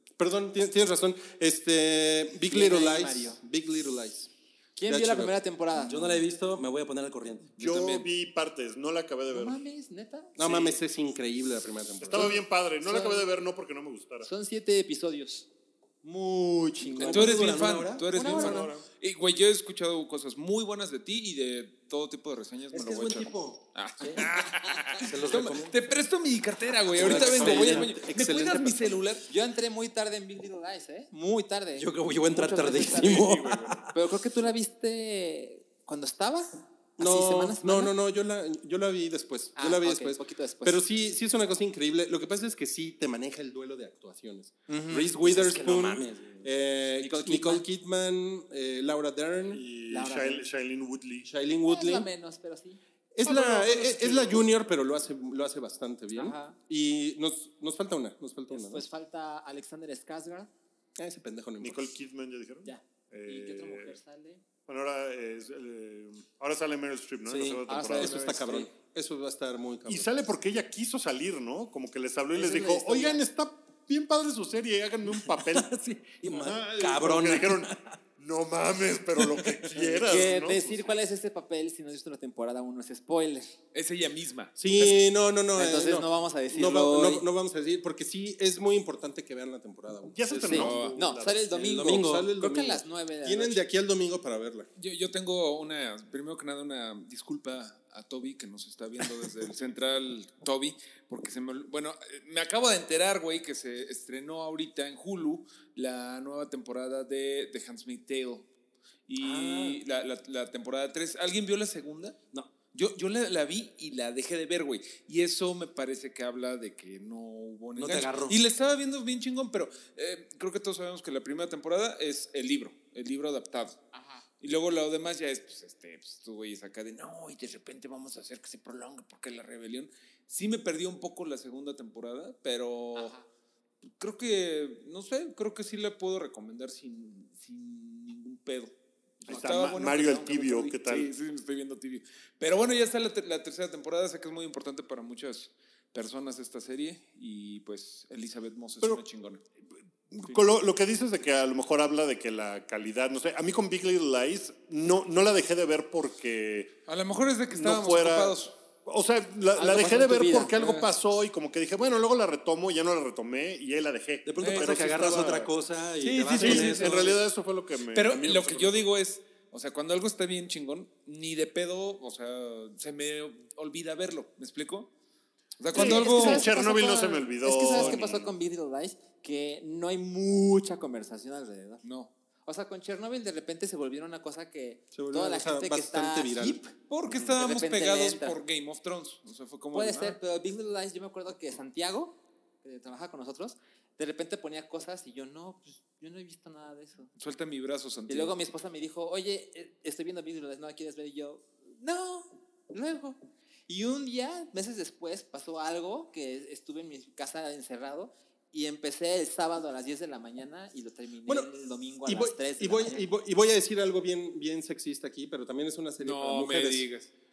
Perdón, tienes, tienes razón. Este, Big Bien Little ahí, Lies. Mario. Big Little Lies. ¿Quién De vio la HBO. primera temporada? Yo no la he visto, me voy a poner al corriente. Yo Yo, también. vi partes, no la acabé de No ver. mames, neta. No mames, es increíble la primera temporada. Estaba bien padre, no la Son- acabé de ver no porque no me gustara. Son siete episodios. Muy chingón. Tú eres duran? bien ¿Una fan. hora? Tú eres Una bien hora, fan. una hora. Y, güey, yo he escuchado cosas muy buenas de ti y de todo tipo de reseñas. Es me que es lo voy buen a echar. tipo. Ah. Se los Toma, recomiendo. te presto mi cartera, güey. Ahorita vengo, voy al baño. ¿Me Excelente cuidas mi persona. celular? Yo entré muy tarde en Big Little Lies, ¿eh? Muy tarde. Yo creo que yo voy a entrar Muchas veces tardísimo. tarde. Pero creo que tú la viste cuando estaba. Así, No, semana a no, semana. no, no, yo la, yo la vi después. Ah, yo la vi ok, después. poquito después. Pero sí, sí es una cosa increíble. Lo que pasa es que sí te maneja el duelo de actuaciones. Pues Reese Es que no Witherspoon, mames, güey. eh, Nicole Nicole, Kidman. Kidman, eh, Laura Dern, Y Laura Shail- Dern. Shailene Woodley. Shailene Más Woodley. o menos, pero sí. Es Ah, la, e, bueno, es, pues, es- es la junior, pero lo hace, lo hace bastante bien. Ajá. Y nos, nos falta una, nos falta una. ¿no? Pues falta Alexander Skarsgård. Ah, ese pendejo no importa. Nicole Kidman, ya dijeron. Ya. ¿Y Eh, qué otra mujer sale? Bueno, ahora, es, eh, ahora sale Meryl Streep, ¿no? En la Sí, segunda ahora temporada. sale Ah, Eso está Meryl cabrón. Streep. Eso va a estar muy cabrón. Y sale porque ella quiso salir, ¿no? Como que les habló y Esa les es la dijo, historia. oigan, está bien padre su serie, háganme un papel. Sí, y más Ajá, y como cabrón. que dijeron, no mames, pero lo que quieras, Que ¿no? decir cuál es este papel si no has visto la temporada 1 es spoiler. Es ella misma. Sí, no, no, no. eh, Entonces no vamos a decirlo No, va- no- hoy. no vamos a decir, porque sí es muy importante que vean la temporada. uno. Ya se Es- Sí. terminó. No, La- sale el domingo. domingo. Sale el Creo que a domingo. las 9 de la Tienen noche. de aquí al domingo para verla. Yo, yo tengo una, primero que nada, una disculpa a Toby que nos está viendo desde el central Toby, porque se me, ol- bueno, eh, me acabo de enterar, güey, que se estrenó ahorita en Hulu la nueva temporada de The Handmaid's Tale y la, la- la temporada 3. ¿Alguien vio la segunda? No. Yo, yo la, la vi y la dejé de ver, güey. Y eso me parece que habla de que no hubo un No te enganche. agarró. Y la estaba viendo bien chingón, pero eh, creo que todos sabemos que la primera temporada es el libro, el libro adaptado. Y luego lo demás ya es, pues, este, pues, tú, güey, acá de, no, y de repente vamos a hacer que se prolongue porque la rebelión. Sí me perdió un poco la segunda temporada, pero creo que, no sé, creo que sí la puedo recomendar sin, sin ningún pedo. Ahí está Estaba Ma- bueno, Mario pero el aunque me Tibio, perdí. ¿qué tal? Sí, sí, me estoy viendo tibio. Pero bueno, ya está la, ter- la tercera temporada, sé que es muy importante para muchas personas esta serie y pues Elizabeth Moss es Pero- una chingona. Con Lo, lo que dices de que a lo mejor habla de que la calidad, no sé, a mí con Big Little Lies no, no la dejé de ver porque... A lo mejor es de que no estábamos fuera. ocupados. O sea, la, Algo la pasó dejé en de tu ver vida. porque algo Ah. pasó y como que dije, bueno, luego la retomo, ya no la retomé y ahí la dejé. De pronto Eh, pasa Pero que sí agarras estaba- otra cosa y Sí, te sí, vas sí, Sí, con sí, eso. en realidad eso fue lo que me. Pero a mí me lo pasó que con yo eso. digo es, o sea, cuando algo está bien chingón, ni de pedo, o sea, se me olvida verlo, ¿me explico? O sea, cuando Sí, algo... es que sabes- qué Chernobyl pasó no se me olvidó, Es que ¿sabes qué ni- pasó con Big Little Lies? Que no hay mucha conversación alrededor. No, O sea, con Chernobyl de repente se volvió una cosa que Se volvió toda una la cosa gente que Ah, está bastante viral. hip porque estábamos repente pegados lenta. por Game of Thrones, o sea, fue como... puede ah, ser, pero Big Little Lies yo me acuerdo que Santiago, que trabaja con nosotros, de repente ponía cosas y yo no, pues yo no he visto nada de eso. "Ah, Suelta mi brazo, Y Santiago. luego mi esposa me dijo, oye, eh, estoy viendo Big Little Lies, ¿no la quieres ver? Y yo, no, luego. Y un día, meses después, pasó algo que estuve en mi casa encerrado y empecé el sábado a las 10 de la mañana y lo terminé Bueno, el domingo a Y voy, las 3 de y, la voy, mañana. y, voy, y voy a decir algo bien, bien sexista aquí, pero también es una serie para No me mujeres. digas.